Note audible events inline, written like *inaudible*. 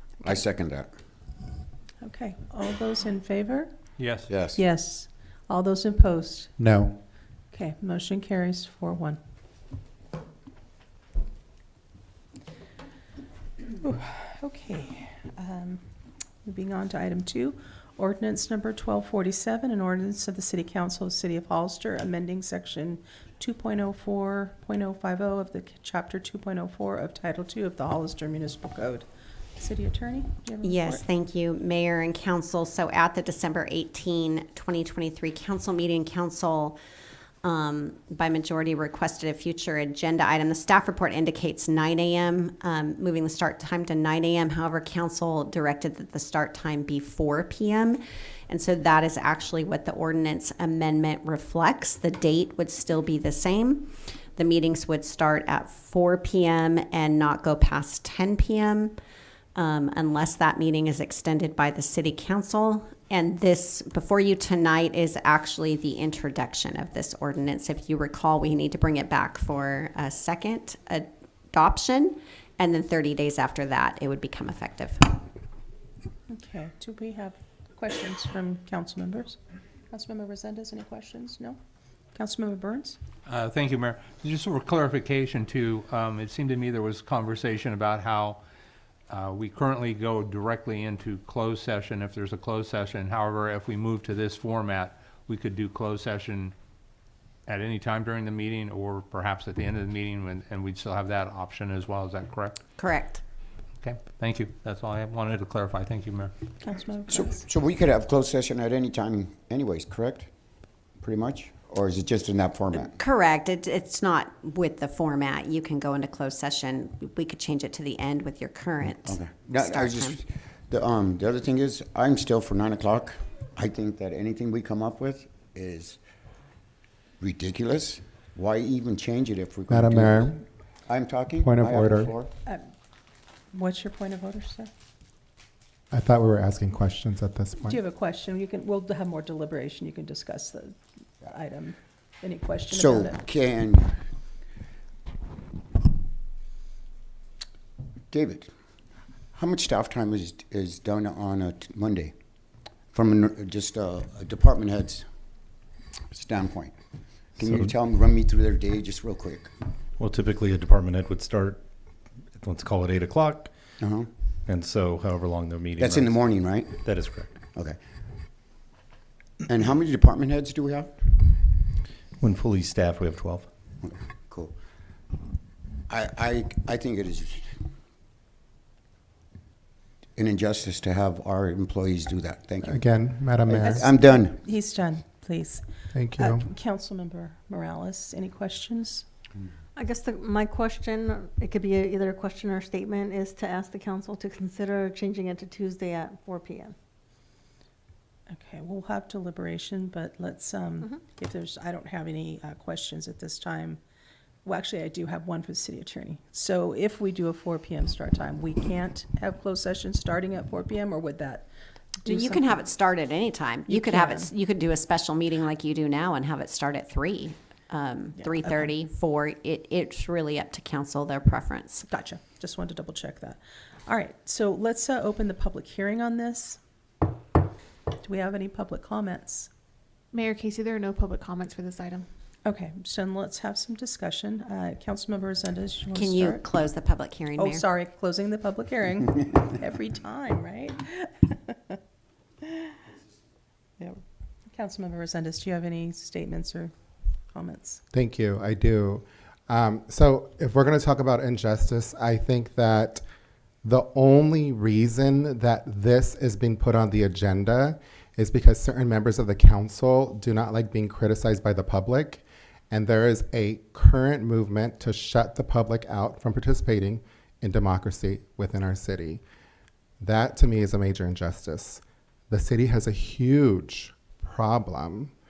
I second that. Okay, all those in favor? Yes. Yes. Yes. All those opposed? No. Okay, motion carries four one. Okay, um, moving on to item two, ordinance number twelve forty-seven, an ordinance of the City Council of the City of Hollister, amending section two point oh four point oh five oh of the c- chapter two point oh four of title two of the Hollister Municipal Code. City Attorney, do you have a report? Yes, thank you, Mayor and Council. So at the December 18, 2023 council meeting, council um, by majority requested a future agenda item. The staff report indicates 9 AM, um, moving the start time to 9 AM. However, council directed that the start time be 4 PM. And so that is actually what the ordinance amendment reflects. The date would still be the same. The meetings would start at 4 PM and not go past 10 PM um, unless that meeting is extended by the city council. And this, before you tonight, is actually the introduction of this ordinance. If you recall, we need to bring it back for a second adoption, and then 30 days after that, it would become effective. Okay, do we have questions from council members? Councilmember Resendez, any questions? No? Councilmember Burns? Uh, Thank you, Mayor. Just for clarification too, um, it seemed to me there was conversation about how uh, we currently go directly into closed session if there's a closed session. However, if we move to this format, we could do closed session at any time during the meeting or perhaps at the end of the meeting, when- and we'd still have that option as well. Is that correct? Correct. Okay, thank you. That's all I wanted to clarify. Thank you, Mayor. Councilmember So, Burns? so we could have closed session at any time anyways, correct? Pretty much? Or is it just in that format? Correct. It, it's not with the format. You can go into closed session. We could change it to the end with your current Okay. No, I start was time. just, the, um, the other thing is, I'm still for nine o'clock. I think that anything we come up with is ridiculous. Why even change it if we're gonna Madam do it? Mayor, I'm talking. point of I have the order. floor. What's your point of order, sir? I thought we were asking questions at this point. Do you have a question? You can, we'll have more deliberation, you can discuss the item. Any question So about it? can, David, how much staff time is, is done on a t- Monday? From an- just a a department head's standpoint? Can you So- tell them, run me through their day just real quick? Well, typically a department head would start, let's call it eight o'clock, Uh-huh. and so however long the meeting. That's in the runs. morning, right? That is correct. Okay. And how many department heads do we have? When fully staffed, we have twelve. Okay, Cool. I, I, I think it is an injustice to have our employees do that. Thank you. Again, Madam Mayor, Yes. I'm done. He's done, please. thank Uh, you. Councilmember Morales, any questions? I guess the, my question, it could be a- either a question or a statement, is to ask the council to consider changing it to Tuesday at four PM. Okay, we'll have deliberation, but let's, Mm-hmm. um, if there's, I don't have any, uh, questions at this time. Well, actually, I do have one for the city attorney. So if we do a four PM start time, we can't have closed session starting at four PM, or would that? do You can have something? it start at any time. You You could have it, can. s- you could do a special meeting like you do now and have it start at three, um, Yeah, three thirty, four. It, it's really up to council, their preference. Gotcha, just wanted to double check that. All right, so let's, uh, open the public hearing on this. Do we have any public comments? Mayor Casey, there are no public comments for this item. Okay, so then let's have some discussion. Uh, Councilmember Resendez, you want to Can start? you close the public hearing, Oh, Mayor? sorry, closing the public hearing every time, right? *laughs* Yeah. Councilmember Resendez, do you have any statements or comments? Thank you. I do. Um, so, if we're going to talk about injustice, I think that the only reason that this is being put on the agenda is because certain members of the council do not like being criticized by the public. And there is a current movement to shut the public out from participating in democracy within our city. That to me is a major injustice. The city has a huge problem